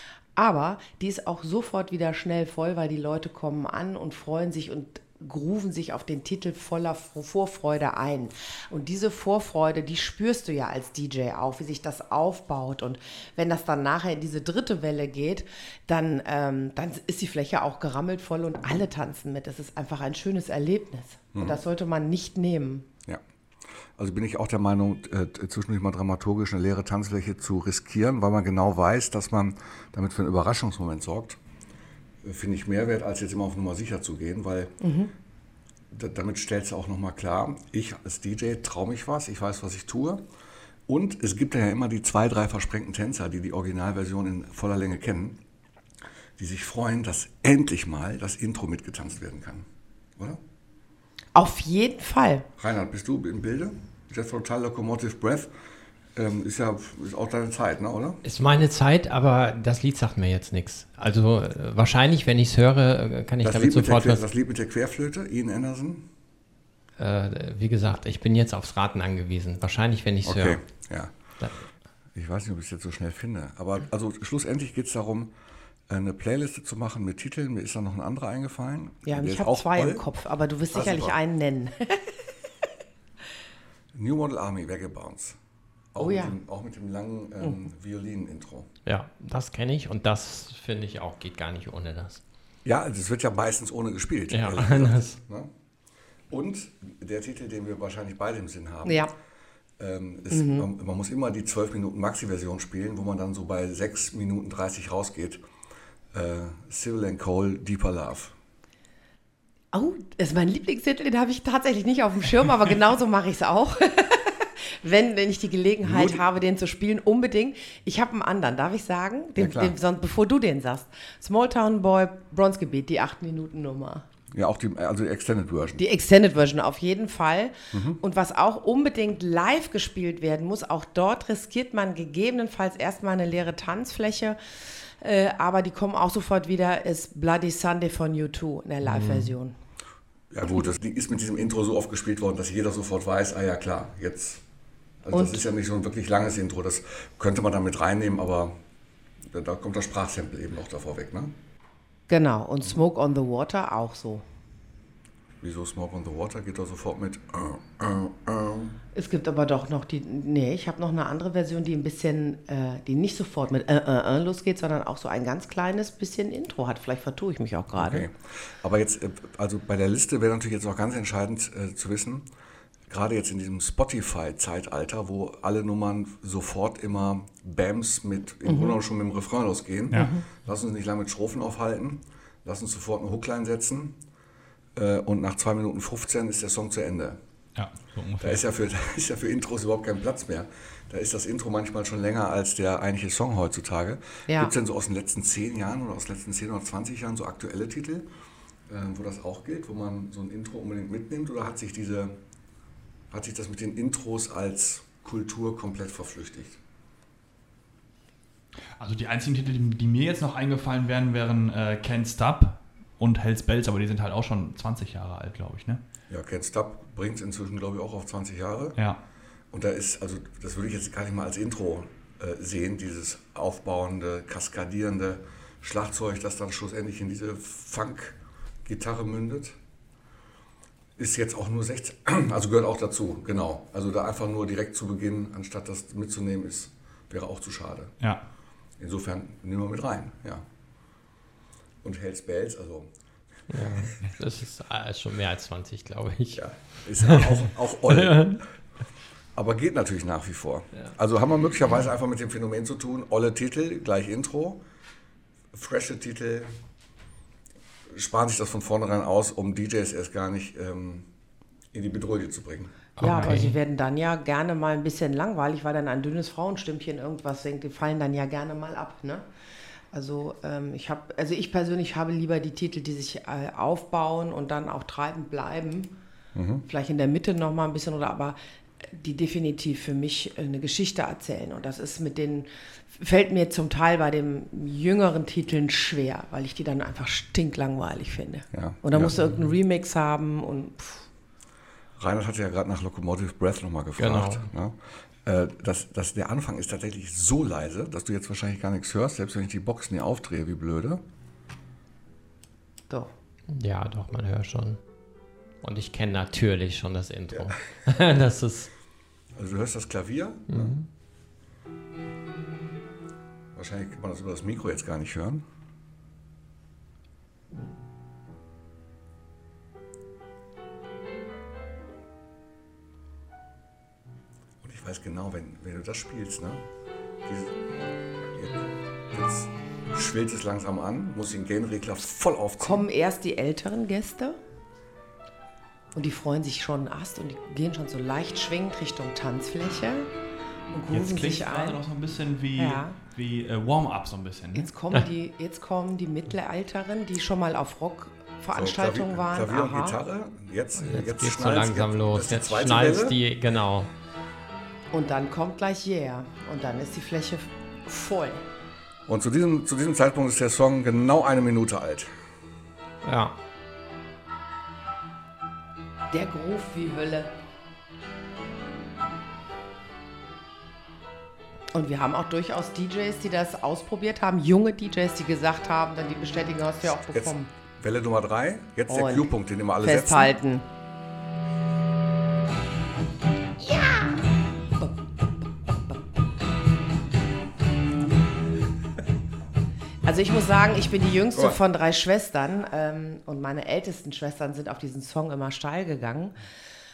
Aber die ist auch sofort wieder schnell voll, weil die Leute kommen an und freuen sich und grooven sich auf den Titel voller Vorfreude ein. Und diese Vorfreude, die spürst du ja als DJ auch, wie sich das aufbaut. Und wenn das dann nachher in diese dritte Welle geht, dann, ähm, dann ist die Fläche auch gerammelt voll und alle tanzen mit. Das ist einfach ein schönes Erlebnis. Mhm. Und das sollte man nicht nehmen. Ja. Also bin ich auch der Meinung, äh, zwischendurch mal dramaturgisch eine leere Tanzfläche zu riskieren, weil man genau weiß, dass man damit für einen Überraschungsmoment sorgt finde ich mehr wert, als jetzt immer auf Nummer sicher zu gehen, weil mhm. damit stellst du auch nochmal klar, ich als DJ traue mich was, ich weiß, was ich tue. Und es gibt ja immer die zwei, drei versprengten Tänzer, die die Originalversion in voller Länge kennen, die sich freuen, dass endlich mal das Intro mitgetanzt werden kann. Oder? Auf jeden Fall. Reinhard, bist du im Bilde? Jethro Tull Locomotive Breath ähm, ist ja ist auch deine Zeit, ne, oder? Ist meine Zeit, aber das Lied sagt mir jetzt nichts. Also äh, wahrscheinlich, wenn ich es höre, äh, kann ich das damit Lied sofort was. Das Lied mit der Querflöte, Ian Anderson? Äh, wie gesagt, ich bin jetzt aufs Raten angewiesen. Wahrscheinlich, wenn ich es okay, höre. ja. Ich weiß nicht, ob ich es jetzt so schnell finde. Aber also schlussendlich geht es darum, eine Playliste zu machen mit Titeln. Mir ist da noch ein anderer eingefallen. Ja, ich habe zwei toll. im Kopf, aber du wirst sicherlich super. einen nennen. New Model Army, Vagabonds. Auch, oh ja. mit dem, auch mit dem langen ähm, mhm. Violin-Intro. Ja, das kenne ich und das finde ich auch, geht gar nicht ohne das. Ja, also es wird ja meistens ohne gespielt. Ja, das. Ne? Und der Titel, den wir wahrscheinlich beide im Sinn haben, ja. ähm, ist, mhm. man, man, muss immer die 12 Minuten Maxi-Version spielen, wo man dann so bei 6 Minuten 30 rausgeht. Äh, Civil and Cole, Deeper Love. Oh, das ist mein Lieblingstitel, den habe ich tatsächlich nicht auf dem Schirm, aber genauso mache ich es auch. wenn, wenn ich die Gelegenheit Nur habe, den zu spielen, unbedingt. Ich habe einen anderen, darf ich sagen? Den, ja, den, sonst, bevor du den sagst. Small Town Boy, Bronzegebiet, die 8-Minuten-Nummer. Ja, auch die, also die Extended Version. Die Extended Version auf jeden Fall. Mhm. Und was auch unbedingt live gespielt werden muss, auch dort riskiert man gegebenenfalls erstmal eine leere Tanzfläche. Äh, aber die kommen auch sofort wieder, ist Bloody Sunday von U2 in der Live-Version. Ja gut, das ist mit diesem Intro so oft gespielt worden, dass jeder sofort weiß, ah ja klar, jetzt also und das ist ja nicht so ein wirklich langes Intro, das könnte man damit reinnehmen, aber da, kommt das Sprachsample eben noch davor weg, ne? Genau, und Smoke on the Water auch so. Wieso Smoke on the Water geht da sofort mit? Uh, uh, uh. Es gibt aber doch noch die, nee, ich habe noch eine andere Version, die ein bisschen, äh, die nicht sofort mit äh, äh, äh, losgeht, sondern auch so ein ganz kleines bisschen Intro hat. Vielleicht vertue ich mich auch gerade. Okay. Aber jetzt, äh, also bei der Liste wäre natürlich jetzt auch ganz entscheidend äh, zu wissen, gerade jetzt in diesem Spotify-Zeitalter, wo alle Nummern sofort immer Bams mit, im Grunde genommen schon mit dem Refrain losgehen. Ja. Lass uns nicht lange mit Strophen aufhalten. Lass uns sofort eine Hookline setzen. Äh, und nach 2 Minuten 15 ist der Song zu Ende. Ja, so Da ungefähr. ist ja, für, da ist ja für Intros überhaupt kein Platz mehr. Da ist das Intro manchmal schon länger als der eigentliche Song heutzutage. Ja. Gibt es denn so aus den letzten 10 Jahren oder aus den letzten 10 oder 20 Jahren so aktuelle Titel, äh, wo das auch gilt, wo man so ein Intro unbedingt mitnimmt? Oder hat sich, diese, hat sich das mit den Intros als Kultur komplett verflüchtigt? Also die einzigen Titel, die, die mir jetzt noch eingefallen wären, wären äh, Can't Stop und Hells Bells, aber die sind halt auch schon 20 Jahre alt, glaube ich, ne? Ja, Can't Stop bringt es inzwischen, glaube ich, auch auf 20 Jahre. Ja. Und da ist, also das würde ich jetzt gar nicht mal als Intro äh, sehen, dieses aufbauende, kaskadierende Schlagzeug, das dann schlussendlich in diese Funk-Gitarre mündet. Ist jetzt auch nur 16, also gehört auch dazu, genau. Also da einfach nur direkt zu Beginn, anstatt das mitzunehmen, ist, wäre auch zu schade. Ja. Insofern nehmen wir mit rein, ja. Und Hells Bells, also Ja, das ist äh, schon mehr als 20, glaube ich. Ja, ist ja auch, auch olle. Aber geht natürlich nach wie vor. Also haben wir möglicherweise einfach mit dem Phänomen zu tun, olle Titel, gleich Intro, frische Titel, sparen sich das von vornherein aus, um DJs erst gar nicht ähm, in die Bedrohung zu bringen. Ja, aber sie werden dann ja gerne mal ein bisschen langweilig, weil dann ein dünnes Frauenstimmchen irgendwas singt. Die fallen dann ja gerne mal ab, ne? Also ähm, ich habe, also ich persönlich habe lieber die Titel, die sich äh, aufbauen und dann auch treibend bleiben. Vielleicht in der Mitte noch mal ein bisschen oder aber die definitiv für mich eine Geschichte erzählen. Und das ist mit den, fällt mir zum Teil bei den jüngeren Titeln schwer, weil ich die dann einfach stinklangweilig finde. Ja. Und da Ja. musst du irgendeinen Remix haben und pff, Reinhard hatte ja gerade nach Locomotive Breath nochmal gefragt. Ne? Äh, Das, das, der Anfang ist tatsächlich so leise, dass du jetzt wahrscheinlich gar nichts hörst, selbst wenn ich die Boxen hier aufdrehe, wie blöde. doch. Ja, doch, man hört schon. Und ich kenne natürlich schon das Intro. das ist. Also du hörst das Klavier. Ne? Wahrscheinlich kann man das über das Mikro jetzt gar nicht hören. Und ich weiß genau, wenn, wenn du das spielst, ne? Diese, jetzt, jetzt schwillt es langsam an, muss den Gain-Regler voll aufziehen. kommen erst die älteren Gäste und die freuen sich schon Ast und die gehen schon so leicht schwingend Richtung Tanzfläche und Jetzt grooven klingt sich gerade ein. noch so ein bisschen wie, Ja. wie äh, Warm-up so ein bisschen. Ne? Jetzt kommen die, jetzt kommen die Mittelalteren, die schon mal auf Rockveranstaltungen So, waren. Klavier und Aha. Gitarre. Jetzt, Jetzt, jetzt, geht's so langsam los. Jetzt schnallt Welle. die, genau. Und dann kommt gleich Yeah und dann ist die Fläche voll. Und zu diesem, zu diesem Zeitpunkt ist der Song genau eine Minute alt. Ja. Der Groove wie Hölle. Und wir haben auch durchaus DJs, die das ausprobiert haben, junge DJs, die gesagt haben, dann die Bestätigung hast du ja auch Jetzt bekommen. Welle Nummer drei. Jetzt der Und Q-Punkt, den immer alle setzen. Festhalten. Also ich muss sagen, ich bin die jüngste von drei Schwestern ähm, und meine ältesten Schwestern sind auf diesen Song immer steil gegangen.